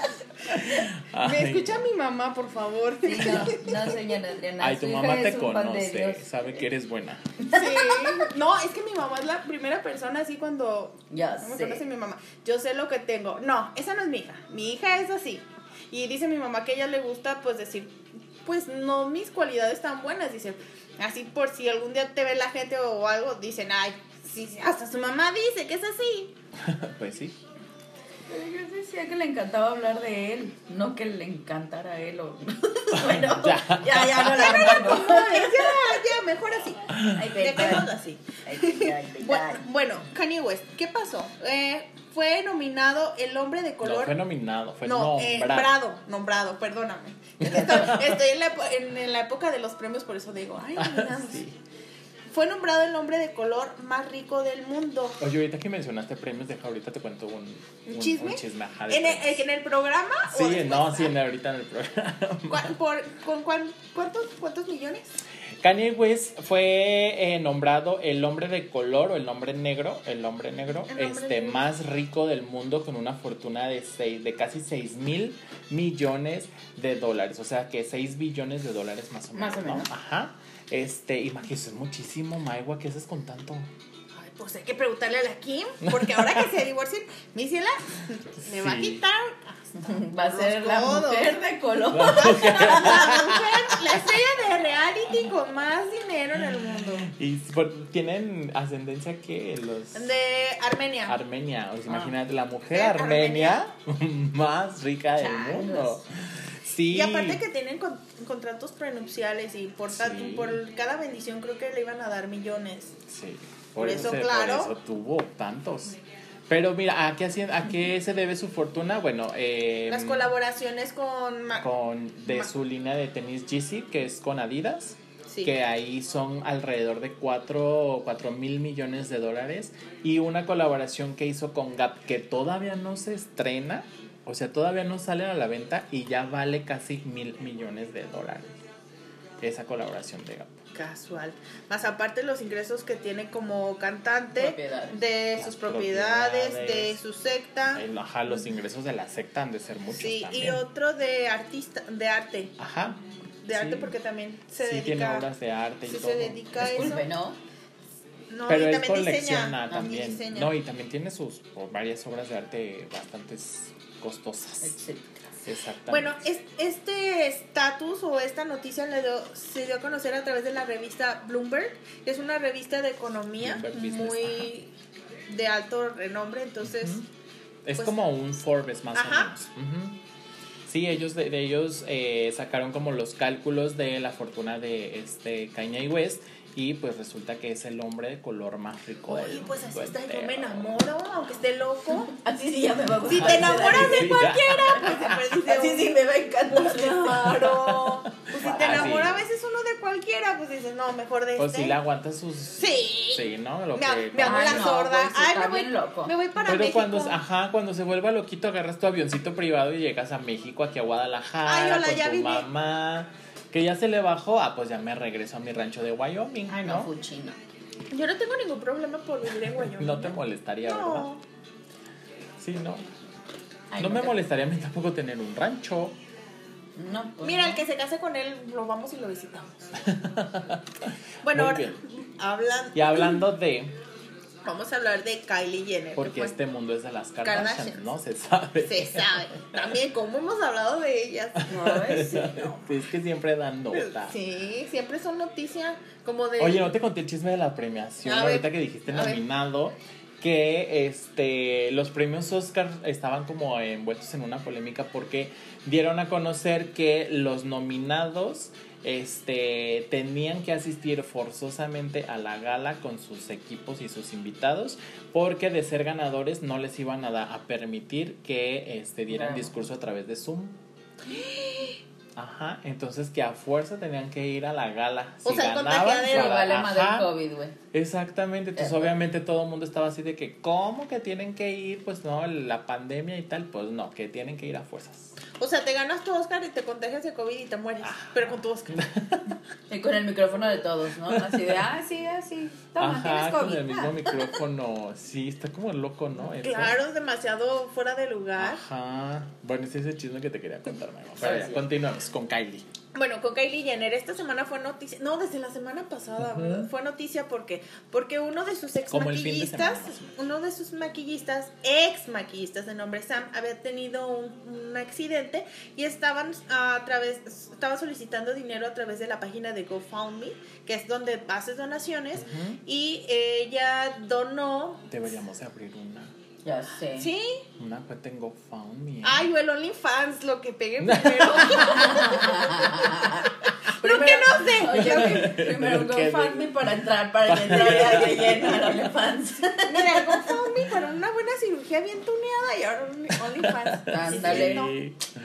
Me Ay, escucha mi mamá, por favor. Sí, no, no, señora Adriana. Ay, tu mamá te conoce, sabe que eres buena. Sí. No, es que mi mamá es la primera persona así cuando Ya no me sé. conoce mi mamá. Yo sé lo que tengo. No, esa no es mi hija. Mi hija es así. Y dice mi mamá que a ella le gusta pues decir, pues no mis cualidades tan buenas, dice. Así por si algún día te ve la gente o algo, dicen, ay, sí, hasta su mamá dice que es así. pues sí. Pero yo decía que le encantaba hablar de él, no que le encantara a él. O... bueno, Ya. ya, ya, no la No, ya, ya, mejor así. Ay. Dejémoslo así. Bueno, Kanye West, ¿qué pasó? Eh, fue nominado el hombre de No color. fue nominado, fue no, eh, nombrado. nombrado, nombrado, perdóname. Estoy, estoy en, la, en- en la época de los premios, por eso digo, ay, nominados. Sí. Fue nombrado el hombre de color más rico del mundo. Oye, ahorita que mencionaste premios, deja ahorita te cuento un, ¿Un un- chisme? un chisme, ajá, de ¿En el, en el programa? Sí, no, sí, en- ahorita en el programa. ¿Cuá- por- ¿Con cuán- cuántos, cuántos millones? Kanye West fue eh, nombrado el hombre de color o el hombre negro, el hombre negro, El este negro. más rico del mundo con una fortuna de seis, de casi 6 mil millones de dólares, o sea que 6 billones de dólares más o menos. Más o ¿no? Ajá. Este, imagínate, es muchísimo, Maigua, ¿qué haces con tanto? Pues hay que preguntarle a la Kim, porque ahora que se divorcien, mi ciela me va a quitar Va a ser la mujer de color. la mujer, la estrella de reality con más dinero en el mundo. Y tienen ascendencia que los De Armenia. Armenia, o sea, imagínate la mujer armenia más rica del mundo. Sí. Y aparte que tienen con- contratos prenupciales y por, Sí. por cada bendición creo que le iban a dar millones. Sí, Por eso, claro. Por eso tuvo tantos. Pero mira, ¿a qué, ¿a qué se debe su fortuna? Bueno, eh, Las colaboraciones con... Con de Ma- su línea de tenis Yeezy, que es con Adidas, Sí. que ahí son alrededor de 4 mil millones de dólares. Y una colaboración que hizo con Gap, que todavía no se estrena, o sea, todavía no sale a la venta y ya vale casi mil millones de dólares. Esa colaboración de Gap. Casual. Más aparte los ingresos que tiene como cantante Propiedades. de Las sus propiedades, propiedades. de su secta. El- Ajá, los ingresos de la secta han de ser muchos Sí, y otro de artista, de arte. Ajá. De sí. arte porque también se sí, dedica... tiene obras de arte y sí todo. se dedica a eso. ¿no? No, Pero y él también colecciona diseña. también. No, y también tiene sus varias obras de arte bastante costosas. Etcétera. Exactamente. Bueno, es- este estatus o esta noticia le dio- se dio a conocer a través de la revista Bloomberg. Es una revista de economía Business, muy de alto renombre, entonces es pues- como un Forbes más Ajá. o menos. Sí, ellos de, de ellos eh, sacaron como los cálculos de la fortuna de este Kanye West y pues resulta que es el hombre de color más rico del pues así está, yo entero. me enamoro, aunque esté loco. Así sí ya me va a Si gustar. te enamoras de cualquiera, pues siempre dice Así sí me va a encantar. Claro. Pues si te Ah, enamora a sí. veces uno de cualquiera, pues dices, no, mejor de Pues este. si le aguanta sus... Sí. Sí, ¿no? Lo Me, que... me hago la no, sorda. sí Ay, me voy, loco. me voy para Pero México. cuando, ajá, cuando se vuelva loquito, agarras tu avioncito privado y llegas a México, aquí a Guadalajara, Ay, hola, con ya tu vine. mamá. Que ya se le bajó, ah, pues ya me regreso a mi rancho de Wyoming, Ay, no, ¿no? fuchino. Yo no tengo ningún problema por vivir en Wyoming. No te molestaría, ¿verdad? No. Sí, no. Ay, no me te- molestaría a mí tampoco tener un rancho. No, pues Mira, no. el que se case con él, lo vamos y lo visitamos. bueno, Muy ahora, bien. hablan, Y hablando de, vamos a hablar de Kylie Jenner. que porque fue- este mundo es de las Kardashians. ¿no? Se sabe. Se sabe. También, como hemos hablado de ellas. Sí, no. Es que siempre dan nota. Sí, siempre son noticias como de... Oye, no te conté el chisme de la premiación, A ver, ahorita que dijiste nominado, que este los premios Oscar estaban como envueltos en una polémica porque dieron a conocer que los nominados este tenían que asistir forzosamente a la gala con sus equipos y sus invitados porque de ser ganadores no les iban a, a permitir que este dieran discurso a través de Zoom. Ajá, entonces que a fuerza tenían que ir a la gala. O Si sea, el ganaban, para- vale más del. COVID, güey. Exactamente, entonces obviamente todo el mundo estaba así de que, ¿cómo que tienen que ir? Pues no, la pandemia y tal, pues no, que tienen que ir a fuerzas. O sea, te ganas tu Oscar y te contagias de COVID y te mueres. Pero con tu Oscar. Y con el micrófono de todos, ¿no? Así de, ah, sí, así. Toma, Ajá, tienes con el mismo Ah. micrófono, sí, está como loco, ¿no? Eso. Claro, es demasiado fuera de lugar. Ajá, bueno, ese es el chisme que te quería contar, Memo. Pero ya, Sí. continuamos con Kylie. Bueno, con Kylie Jenner, esta semana fue noticia, no, desde la semana pasada. Fue noticia porque porque uno de sus ex Como de maquillistas, uno de sus maquillistas, ex maquillistas de nombre Sam, había tenido un, un accidente y estaban a través estaba solicitando dinero a través de la página de GoFundMe, que es donde haces donaciones y ella donó Deberíamos de abrir una, Ya sé. Sí, una cuenta en GoFundMe. ¿eh? ay, o el OnlyFans, lo que pegue primero. Lo que no sé. Oye, primero Lo que GoFundMe para entrar, para entrar a que llenar OnlyFans. Mira, el GoFundMe para una buena cirugía bien tuneada y ahora OnlyFans. Ándale. Sí,